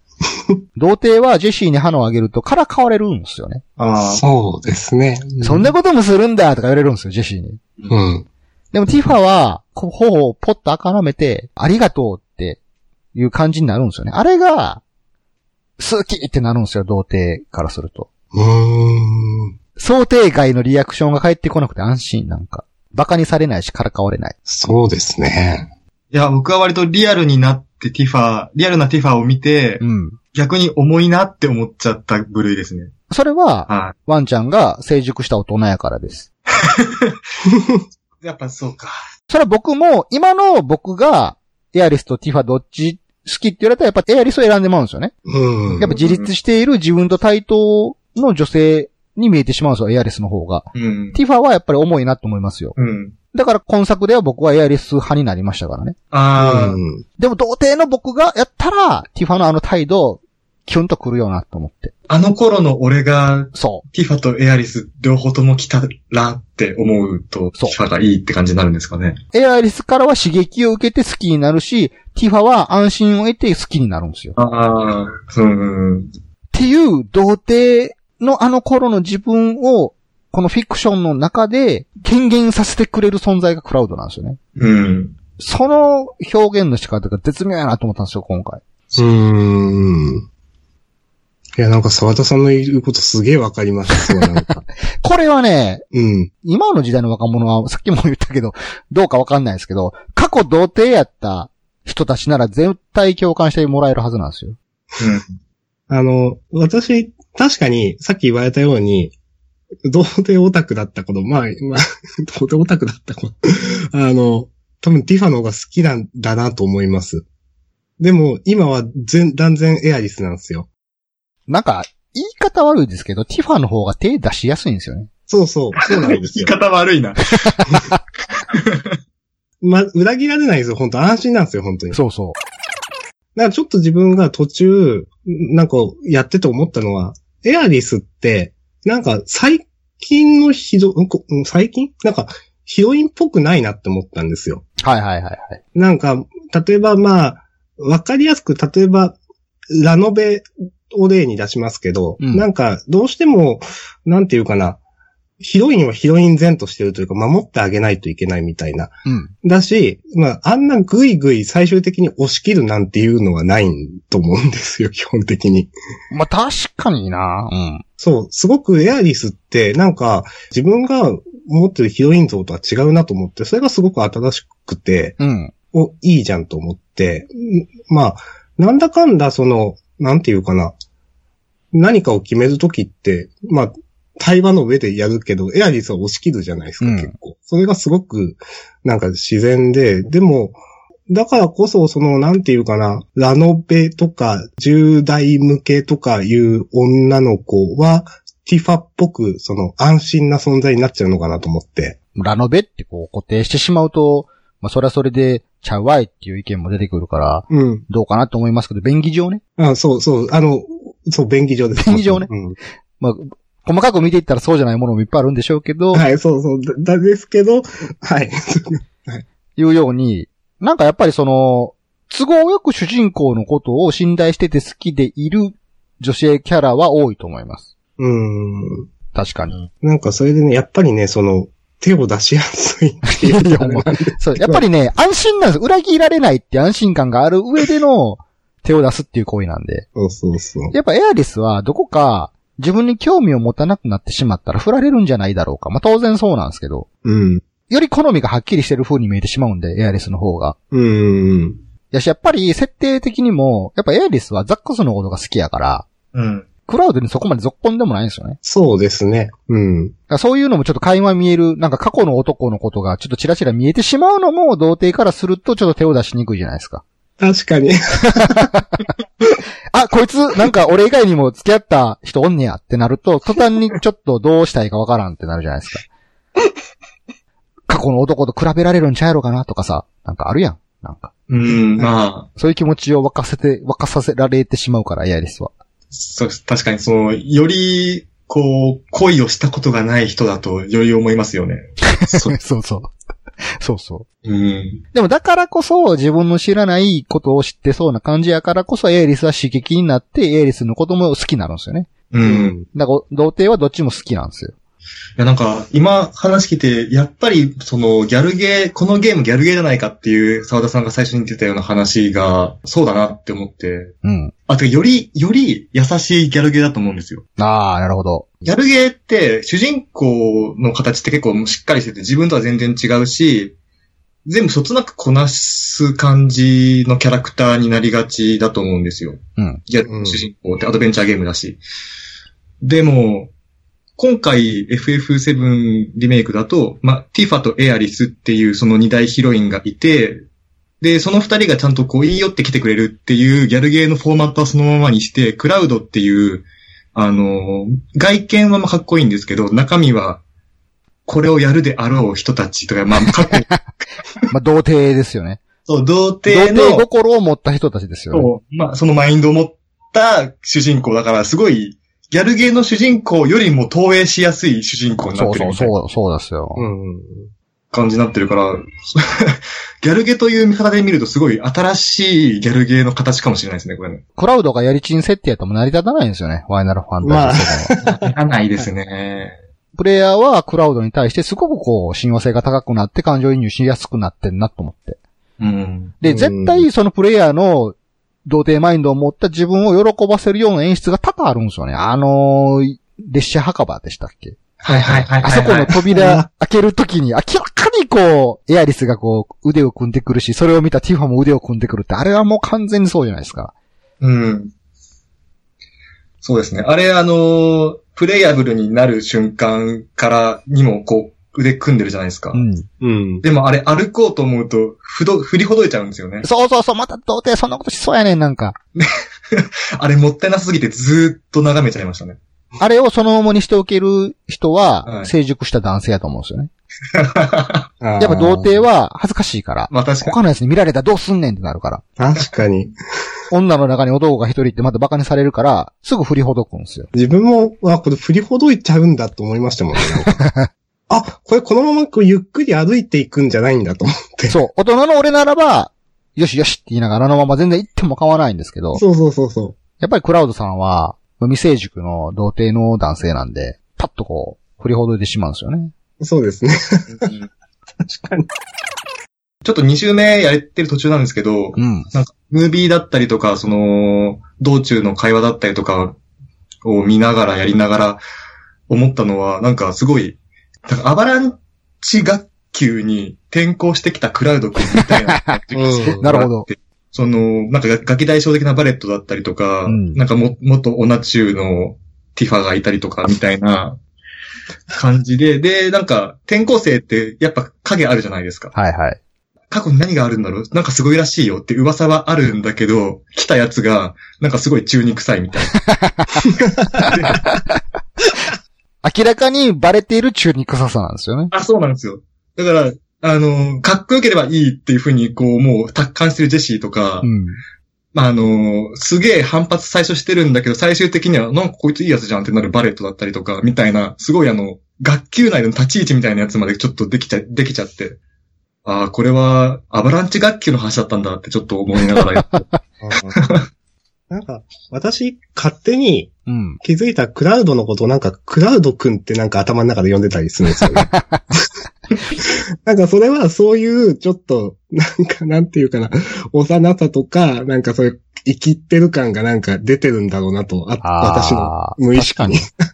童貞はジェシーに花をあげるとからかわれるんですよね。ああ。そうですね。そんなこともするんだとか言われるんですよ、ジェシーに。うん。でもティファは、こう頬をポッとあからめて、ありがとうっていう感じになるんですよね。あれが、好きってなるんですよ、童貞からすると。うん。想定外のリアクションが返ってこなくて安心なんか。バカにされないし、からかわれない。そうですね。いや、僕は割とリアルになってティファー、リアルなティファーを見て、うん。逆に重いなって思っちゃった部類ですね。それは、はワンちゃんが成熟した大人やからです。い。やっぱそうか。それは僕も、今の僕が、エアリスとティファどっち好きって言われたら、やっぱエアリスを選んでまうんですよね。うん。やっぱ自立している自分と対等の女性に見えてしまうんですよ、エアリスの方が。うん。ティファはやっぱり重いなと思いますよ。うん。だから今作では僕はエアリス派になりましたからね。ああう。ん。でも童貞の僕がやったら、ティファのあの態度、キュンとくるよなと思って。あの頃の俺が、そティファとエアリス両方とも来たらって思うと、そテうィファがいいって感じになるんですかね。う。エアリスからは刺激を受けて好きになるし、ティファは安心を得て好きになるんですよ。っああ、うん。ていう童貞のあの頃の自分を、このフィクションの中で権限させてくれる存在がクラウドなんですよね。うん。その表現の仕方が絶妙やなと思ったんですよ、今回。うん。いや、なんか沢田さんの言うことすげえわかります。そうなん か。これはね、うん。今の時代の若者は、さっきも言ったけど、どうかわかんないですけど、過去童貞やった人たちなら絶対共感してもらえるはずなんですよ。あの、私、確かに、さっき言われたように、童貞オタクだった頃、まあ、 まあ、童貞オタクだった頃、あの、多分ティファの方が好きなんだなと思います。でも、今は全、断然エアリスなんですよ。なんか、言い方悪いですけど、ティファの方が手出しやすいんですよね。そうそう、そうなんです言いよ。方悪いな。まあ、裏切られないですよ、本当安心なんですよ、本当に。だそうそからちょっと自分が途中、なんかやってて思ったのは、エアリスって、なんか最近のひど、うんこうん最近なんか、ヒロインっぽくないなって思ったんですよ。う。はいはいはいはい。なんか、例えばまあ、わかりやすく、例えば、ラノベを例に出しますけど、うんなんか、どうしても、なんていうかな、ヒロインはヒロイン前としてるというか、守ってあげないといけないみたいな。うん。だし、まあ、あんなぐいぐい最終的に押し切るなんていうのはないと思うんですよ、 基本的に。まあ、確かになうん。そう、すごくエアリスって、なんか、自分が持ってるヒロイン像とは違うなと思って、それがすごく新しくて、うん。お、いいじゃんと思って、んまあ、なんだかんだその、なんていうかな、何かを決めるときって、まあ、対話の上でやるけど、エアリスは押し切るじゃないですか、うん結構。それがすごく、なんか自然で、でも、だからこそ、その、なんていうかな、ラノベとか、10代向けとかいう女の子は、ティファっぽく、その、安心な存在になっちゃうのかなと思って。ラノベってこう固定してしまうと、まあそれはそれでちゃうわいっていう意見も出てくるから、うん。どうかなと思いますけど、便宜上ね。あ、そうそう。あの、そう、便宜上です。便宜上ねうんまあ、細かく見ていったらそうじゃないものもいっぱいあるんでしょうけど、はい、そうそう。だ、だですけど、はい。いうように、なんかやっぱりその、都合よく主人公のことを信頼してて好きでいる女性キャラは多いと思います。うん。確かに。なんかそれでね、やっぱりね、その、手を出しやすいっていういやかあれなんでそう、やっぱりね、安心なんです。裏切られないって安心感がある上での手を出すっていう行為なんで。そうそうそう。やっぱエアリスはどこか自分に興味を持たなくなってしまったら振られるんじゃないだろうか。まあ当然そうなんですけど、うん。より好みがはっきりしてる風に見えてしまうんで、エアリスの方が。うん。やし、やっぱり設定的にも、やっぱエアリスはザックスのことが好きやから、うん。クラウドにそこまで続婚でもないんですよね。そうですね。うん。だからそういうのもちょっと垣間見える、なんか過去の男のことがちょっとチラチラ見えてしまうのも童貞からするとちょっと手を出しにくいじゃないですか。確かに。あ、こいつなんか俺以外にも付き合った人おんねやってなると、途端にちょっとどうしたいかわからんってなるじゃないですか。過去の男と比べられるんちゃうやろかなとかさ、なんかあるやん。なんか。うん、まあ、そういう気持ちを沸かせて、沸かさせられてしまうから、エアリスは。そうです。確かに、その、より、こう、恋をしたことがない人だと、より思いますよね。そ そうそう。そうそう。うん。でもだからこそ自分の知らないことを知ってそうな感じやからこそエイリスは刺激になってエイリスのことも好きになるんですよね。うん。い。だから童貞はどっちも好きなんですよ。や、なんか、今話聞いて、やっぱり、その、ギャルゲー、このゲームギャルゲーじゃないかっていう、沢田さんが最初に言ってたような話が、そうだなって思って。うん。あ、てかより、より優しいギャルゲーだと思うんですよ。ああ、なるほど。ギャルゲーって、主人公の形って結構しっかりしてて、自分とは全然違うし、全部そつなくこなす感じのキャラクターになりがちだと思うんですよ。うん。ギャうん主人公ってアドベンチャーゲームだし。でも、今回 FF7 リメイクだと、まあ、ティファとエアリスっていうその二大ヒロインがいて、で、その二人がちゃんとこう言い寄ってきてくれるっていうギャルゲーのフォーマットはそのままにして、クラウドっていう、あの、外見はまあかっこいいんですけど、中身は、これをやるであろう人たちとか、まあ、過 去、まあ童貞ですよね。そう、童童貞の貞、心を持った人たちですよね。そう。まあ、そのマインドを持った主人公だから、すごい、ギャルゲーの主人公よりも投影しやすい主人公になそうってるそみうたいなそう、そうですよ。うん。感じになってるから、 ギャルゲーという見方で見るとすごい新しいギャルゲーの形かもしれないですね、これね。クラウドがやりちん設定やとも成り立たないんですよね。ファイナルファンタジー とかは。いらないですね。 プレイヤーはクラウドに対してすごくこう、親和性が高くなって感情移入しやすくなってんなと思って。うん。で、うん絶対そのプレイヤーの童貞マインドを持った自分を喜ばせるような演出が多々あるんですよね。あのー列車墓場でしたっけはいはいはいはい、あそこのうん扉開けるときに明らかにこう、エアリスがこう、腕を組んでくるし、それを見たティファも腕を組んでくるって、あれはもう完全にそうじゃないですか。うん。そうですね。あれ、あの、プレイアブルになる瞬間からにも、こう、腕組んでるじゃないですか。うん。うん。でもあれ、歩こうと思うと、ふど、振りほどいちゃうんですよね。そうそうそう、また童貞そんなことしそうやねん、なんか。あれもったいなさすぎてずーっと眺めちゃいました ね。あれをそのままにしておける人はは、い成熟した男性やと思うんですよね。ややっぱ童貞は恥ずかしいから、まあ確かに。他のやつに見られたらどうすんねんってなるから。確かに。女の中に男が一人ってまたバカにされるから、すぐ振りほどくんですよ。自分も、あ、これ振りほどいちゃうんだと思いま したもんね。あ、これこのままこうゆっくり歩いていくんじゃないんだと思って。そう。大人の俺ならば、よしよしって言いながらあのまま全然行っても構わないんですけど、そうそうそうそやっぱりクラウドさんは、未成熟の童貞の男性なんで、パッとこう、振りほどいてしまうんですよね。う。そうですね。確かに。ちょっと2周目やってる途中なんですけど、うん。ムービーだったりとか、その、道中の会話だったりとかを見ながらやりながら思ったのは、なんかすごい、なんかアバランチ学級に転校してきたクラウド君みたいな感 じがすごくあってなるほど。その、なんかがガキ大将的なバレットだったりとか、うんなんかも、元オナチューのティファがいたりとか、みたいな感じで、で、なんか、転校生ってやっぱ影あるじゃないですか。はいはい。過去に何があるんだろうなんかすごいらしいよって噂はあるんだけど、来たやつが、なんかすごい中に臭いみたい明らかにバレている中肉臭さなんですよね。あ、そうなんですよ。だから、あの、かっこよければいいっていうふうに、こう、もう、達観してるジェシーとか、うん。まあ、あの、すげえ反発最初してるんだけど、最終的には、なんかこいついいやつじゃんってなるバレットだったりとか、みたいな、すごいあの、学級内の立ち位置みたいなやつまでちょっとできちゃ、できちゃって、ああ、これは、アバランチ学級の話だったんだってちょっと思いながらやってなんか、私、勝手にうん。気づいたクラウドのことをなんか、クラウドくんってなんか頭の中で呼んでたりするんですよ ね。なんかそれはそういう、ちょっと、なんか、なんていうかな、幼さとか、なんかそういう、生きってる感がなんか出てるんだろうなと、あ私のあー無意識に。